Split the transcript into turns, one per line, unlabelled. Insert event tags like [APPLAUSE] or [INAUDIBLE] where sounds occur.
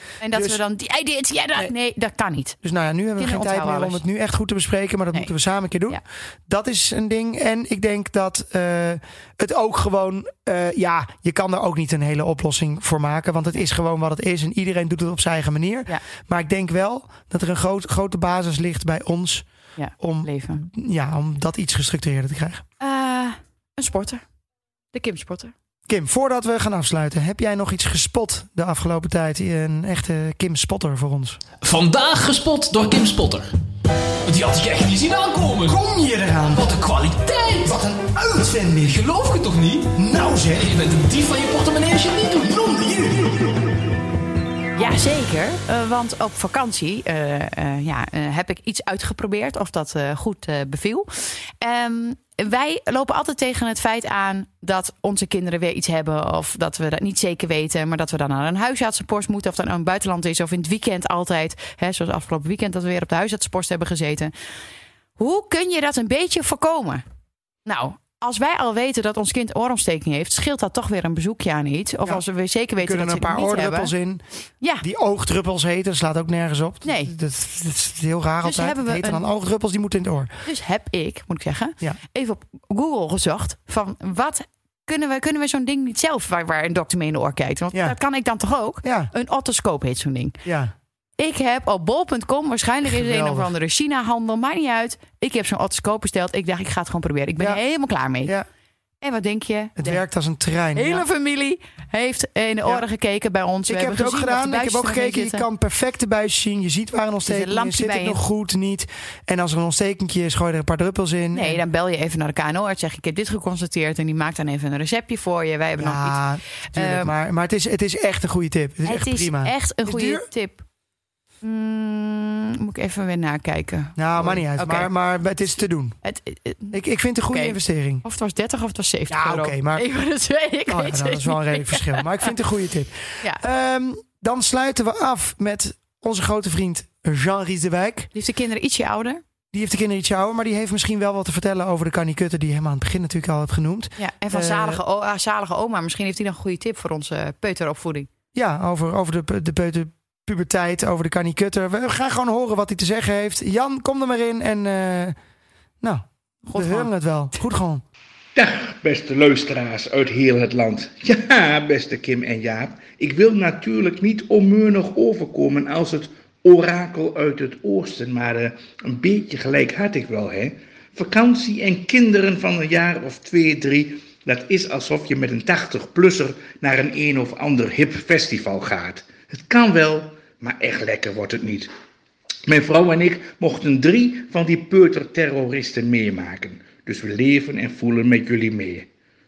En dat
Dus-
we dan, jij dit, jij dat.
Nee.
Nee, dat kan niet.
Dus nou ja, nu hebben we geen tijd meer om het nu echt goed te bespreken. Maar dat
Nee.
moeten we samen een keer doen.
Ja.
Dat is een ding. En ik denk dat eh, het ook gewoon. eh, ja, je kan er ook niet een hele oplossing voor maken. Want het is gewoon wat het is. En iedereen doet het op zijn eigen manier.
Ja.
Maar ik denk wel dat er een groot, grote basis ligt bij ons.
Ja,
Om,
leven.
ja, om dat iets gestructureerder te krijgen.
Eh, een sporter. De Kim Sporter.
Kim, voordat we gaan afsluiten, heb jij nog iets gespot de afgelopen tijd? Een echte Kim Spotter voor ons.
Vandaag gespot door Kim Spotter. Die had ik echt niet zien aankomen.
Kom je eraan?
Wat een kwaliteit.
Wat een uitzending!
Geloof ik het toch niet?
Nou zeg!
Je bent een dief van je portemonnee als je het niet doet.
Jazeker, uh, want op vakantie uh, uh, ja, heb ik iets uitgeprobeerd of dat goed beviel. Um, wij lopen altijd tegen het feit aan dat onze kinderen weer iets hebben. Of dat we dat niet zeker weten. Maar dat we dan naar een huisartsenpost moeten. Of dat nou een buitenland is. Of in het weekend altijd. Hè, zoals afgelopen weekend dat we weer op de huisartsenpost hebben gezeten. Hoe kun je dat een beetje voorkomen? Nou, als wij al weten dat ons kind oorontsteking heeft, scheelt dat toch weer een bezoekje aan iets. Of
Ja.
als we zeker weten
kunnen
dat
er
ze
een paar oordruppels in.
Ja,
Die oogdruppels heten, dat slaat ook nergens op.
Nee.
Dat, dat, dat is heel raar
Dus
altijd.
hebben we
Het heten
een-
dan oogdruppels, die moeten in het oor.
dus heb ik, moet ik zeggen,
Ja.
even op Google gezocht van wat kunnen we, kunnen we zo'n ding niet zelf waar, waar een dokter mee in de oor kijkt? Want
Ja.
dat kan ik dan toch ook?
Ja,
Een otoscoop heet zo'n ding.
ja.
Ik heb op bol.com, waarschijnlijk is het een of andere China-handel, maakt niet uit. Ik heb zo'n otoscoop besteld. Ik dacht, ik ga het gewoon proberen. Ik ben
Ja.
er helemaal klaar mee.
ja.
En wat denk je?
Het
De
werkt als een trein.
hele
Ja.
familie heeft in de oren gekeken bij ons.
Ik
We
heb het ook
de
gedaan. Ik heb ook
buisjes
gekeken. Je kan perfect de buis zien. Je ziet waar een ontsteking
een
is.
lampje
Zit het nog goed, niet? En als er een ontstekentje is, gooi je er een paar druppels in.
Nee,
En-
dan bel je even naar de KNO-arts. Zeg ik, ik heb dit geconstateerd. En die maakt dan even een receptje voor je. Wij hebben nog iets.
Tuurlijk,
Ehm,
maar, maar het, is, het is echt een goede tip. Het is
Het
echt
is
prima.
echt een goede tip. Mm, moet ik even weer nakijken.
Nou, maar niet uit. Maar, maar het is te doen.
Het, het-
Ik, ik vind het een goede investering.
of het was 30 of het was 70
Ja,
euro.
oké, maar-
de twee, [LAUGHS] ik
Oh, ja,
weet
nou,
het
dat is wel een redelijk verschil. Maar ik vind het een goede tip.
Ja.
Ehm, dan sluiten we af met onze grote vriend Jean Riesewijk.
Die heeft de kinderen ietsje ouder.
Die heeft de kinderen iets ouder, maar die heeft misschien wel wat te vertellen over de kanikutten die je helemaal aan het begin natuurlijk al hebt genoemd.
Ja, en van
Eh,
zalige, ah, zalige oma. Misschien heeft hij nog een goede tip voor onze peuteropvoeding.
Ja, over, over de, de peuterpuberteit, over de kanikutter. We gaan gewoon horen wat hij te zeggen heeft. Jan, kom er maar in en eh, nou,
Goed
we horen het wel. Goed gewoon.
Dag, beste luisteraars uit heel het land. Ja, beste Kim en Jaap. Ik wil natuurlijk niet onmeunig overkomen als het orakel uit het oosten, maar eh, een beetje gelijk had ik wel, hè. Vakantie en kinderen van een jaar of twee, drie, dat is alsof je met een 80-plusser naar een een of ander hip festival gaat. Het kan wel, maar echt lekker wordt het niet. Mijn vrouw en ik mochten drie van die peuterterroristen meemaken. Dus we leven en voelen met jullie mee.